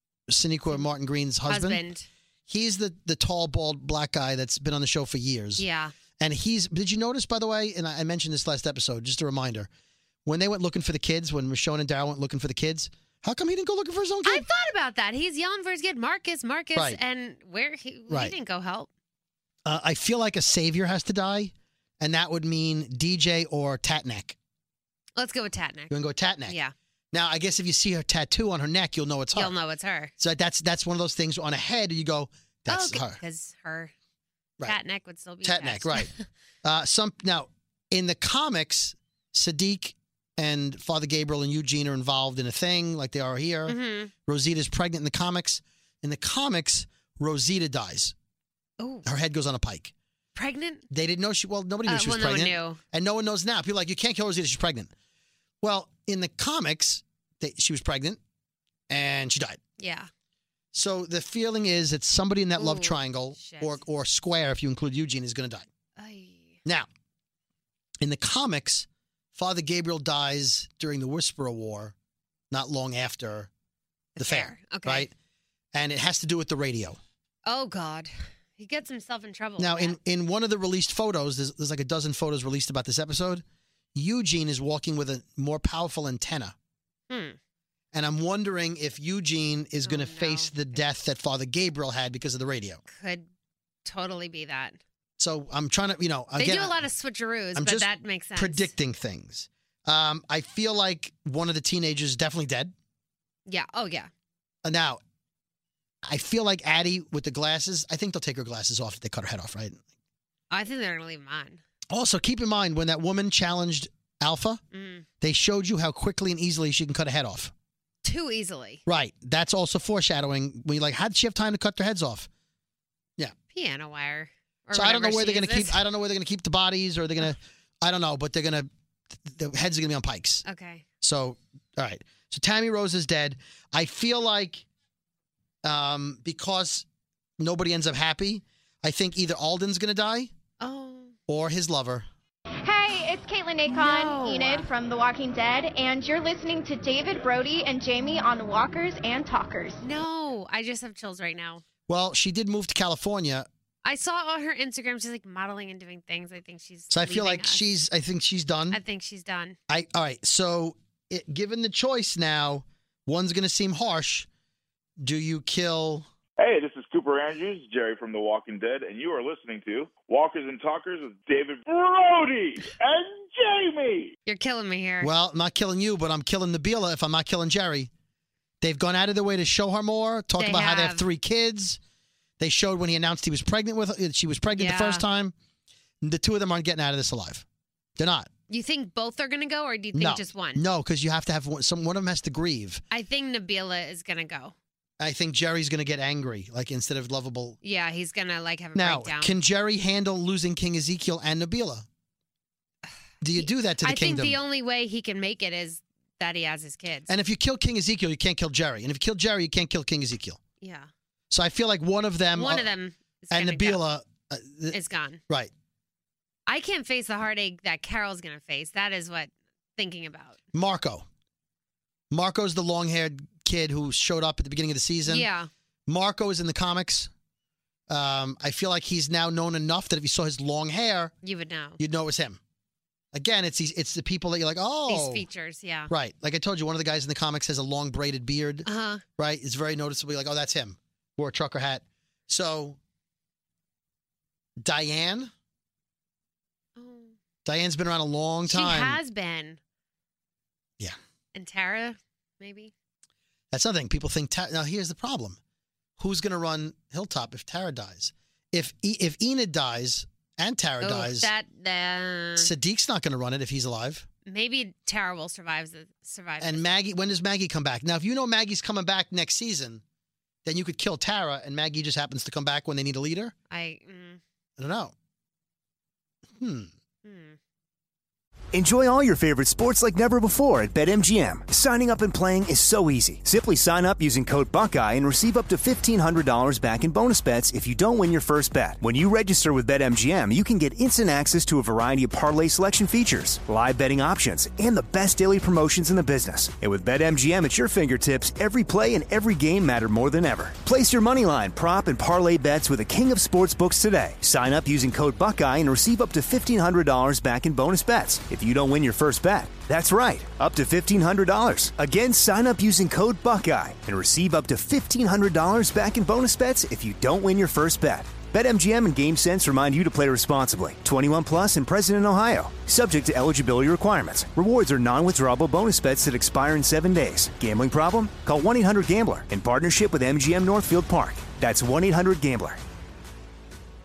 Sinequa Martin Green's husband. He's the the tall, bald, black guy that's been on the show for years. Yeah. And he's. Did you notice, by the way? And I I mentioned this last episode. Just a reminder. When they went looking for the kids, when Michonne and Daryl went looking for the kids, how come he didn't go looking for his own I kid? thought about that. He's yelling for his kid, Marcus, Marcus, Right. and where he, Right. he didn't go help. uh, I feel like a savior has to die, and that would mean DJ or Tatneck. Let's go with Tatnick. You want to go Tatneck? Yeah. Now, I guess if you see her tattoo on her neck, you'll know it's her. You'll know it's her. Oh, So that's that's one of those things on a head. You go, that's her. Because her Right. Tatnick would still be Tatnick, attached. right? Uh, some now in the comics, Sadiq and Father Gabriel and Eugene are involved in a thing like they are here. Mhm. Rosita's pregnant in the comics. In the comics, Rosita dies. Oh, Her head goes on a pike. pregnant? They didn't know she. Well, nobody knew Uh, she was well, no one pregnant, knew. and no one knows now. People are like you can't kill Rosita; she's pregnant. Well, in the comics, they, she was pregnant, and she died. Yeah. So the feeling is that somebody in that love Ooh, triangle shit. or or square, if you include Eugene, is going to die. Ay. Now, in the comics, Father Gabriel dies during the Whisperer War, not long after the, The fair. fair, okay. Right. And it has to do with the radio. Oh, God. He gets himself in trouble. Now, with in, that. in one of the released photos, there's, there's like a dozen photos released about this episode. Eugene is walking with a more powerful antenna. Hmm. And I'm wondering if Eugene is Oh, going to no. face the death that Father Gabriel had because of the radio. could totally be that. So I'm trying to, you know, They again, do a lot of switcheroos, I'm but just that makes sense. predicting things. Um, I feel like one of the teenagers is definitely dead. Yeah. Oh, yeah. Uh, Now, I feel like Addie with the glasses. I think they'll take her glasses off if they cut her head off, right? I think they're going to leave him on. Also, keep in mind when that woman challenged Alpha, Mm. they showed you how quickly and easily she can cut a head off. Too easily. Right. That's also foreshadowing. When you're like, how did she have time to cut their heads off? Piano wire. Or so I don't know whatever where she they're going to uses. keep. I don't know where they're going to keep the bodies, or they're going to. I don't know, but they're going to. The heads are going to be on pikes. okay. So, all right. So Tammy Rose is dead. I feel like um, because nobody ends up happy, I think either Alden's going to die Oh. or his lover. Hey, it's Caitlin Akon, No. Enid from The Walking Dead, and you're listening to David Brody and Jamie on Walkers and Talkers. No, I just have chills right now. Well, she did move to California, I saw on her Instagram. She's like modeling and doing things. I think she's. so I feel leaving like us. she's. I think she's done. I think she's done. I all right. So, it, given the choice now, one's going to seem harsh. Do you kill? Hey, this is Cooper Andrews, Jerry from The Walking Dead, and you are listening to Walkers and Talkers with David Brody and Jamie. You're killing me here. Well, I'm not killing you, but I'm killing Nabila if I'm not killing Jerry. They've gone out of their way to show her more, talk They about how they have have. three kids. They showed when he announced he was pregnant with uh, she was pregnant the Yeah. first time. The two of them aren't getting out of this alive. They're not. you think both are gonna go, or do you think no, just one? No, because you have to have one. Some one of them has to grieve. I think Nabila is gonna go. I think Jerry's going to get angry, like instead of lovable. Yeah, he's gonna like have a Now, breakdown. can Jerry handle losing King Ezekiel and Nabila? Do you do that to the I kingdom? think the only way he can make it is that he has his kids. and if you kill King Ezekiel, you can't kill Jerry. And if you kill Jerry, you can't kill King Ezekiel. yeah, So I feel like one of them, one uh, of them is and gonna go. Nabila, uh, th- is gone. right? I can't face the heartache that Carol's gonna face. That is what thinking about. Marco. Marco's the long-haired kid who showed up at the beginning of the season. yeah, Marco is in the comics. Um, I feel like he's now known enough that if you saw his long hair, you would know. you'd know it was him. Again, it's these, it's the people that you're like, These oh, features, yeah. right. Like I told you, one of the guys in the comics has a long braided beard. Uh huh. Right, it's very noticeable. You're like, oh, that's him. Wore a trucker hat. So, Diane, Oh. Diane's been around a long She time. has been. Yeah. And Tara, maybe. That's another thing. People think Ta- now. Here's the problem: Who's going to run Hilltop if Tara dies? If e- if Enid dies and Tara Oh, dies, that uh, Sadiq's not going to run it if he's alive. maybe Tara will survive. The, survive. And this. Maggie, when does Maggie come back? Now, if you know Maggie's coming back next season, then you could kill Tara, and Maggie just happens to come back when they need a leader. I. Mm, I don't know. Hmm. hmm. Enjoy all your favorite sports like never before at BetMGM. Signing up and playing is so easy. Simply sign up using code Buckeye and receive up to $1,500 back in bonus bets if you don't win your first bet. When you register with BetMGM, you can get instant access to a variety of parlay selection features, live betting options, and the best daily promotions in the business. And with BetMGM at your fingertips, every play and every game matter more than ever. Place your moneyline, prop, and parlay bets with the king of sportsbooks today. Sign up using code Buckeye and receive up to $1,500 back in bonus bets if you don't win your first bet. That's right, up to $1,500. Again, sign up using code Buckeye and receive up to $1,500 back in bonus bets if you don't win your first bet. BetMGM and GameSense remind you to play responsibly. 21 plus and present in Ohio, subject to eligibility requirements. Rewards are non-withdrawable bonus bets that expire in seven days. Gambling problem? Call 1-800-GAMBLER in partnership with MGM Northfield Park. That's 1-800-GAMBLER.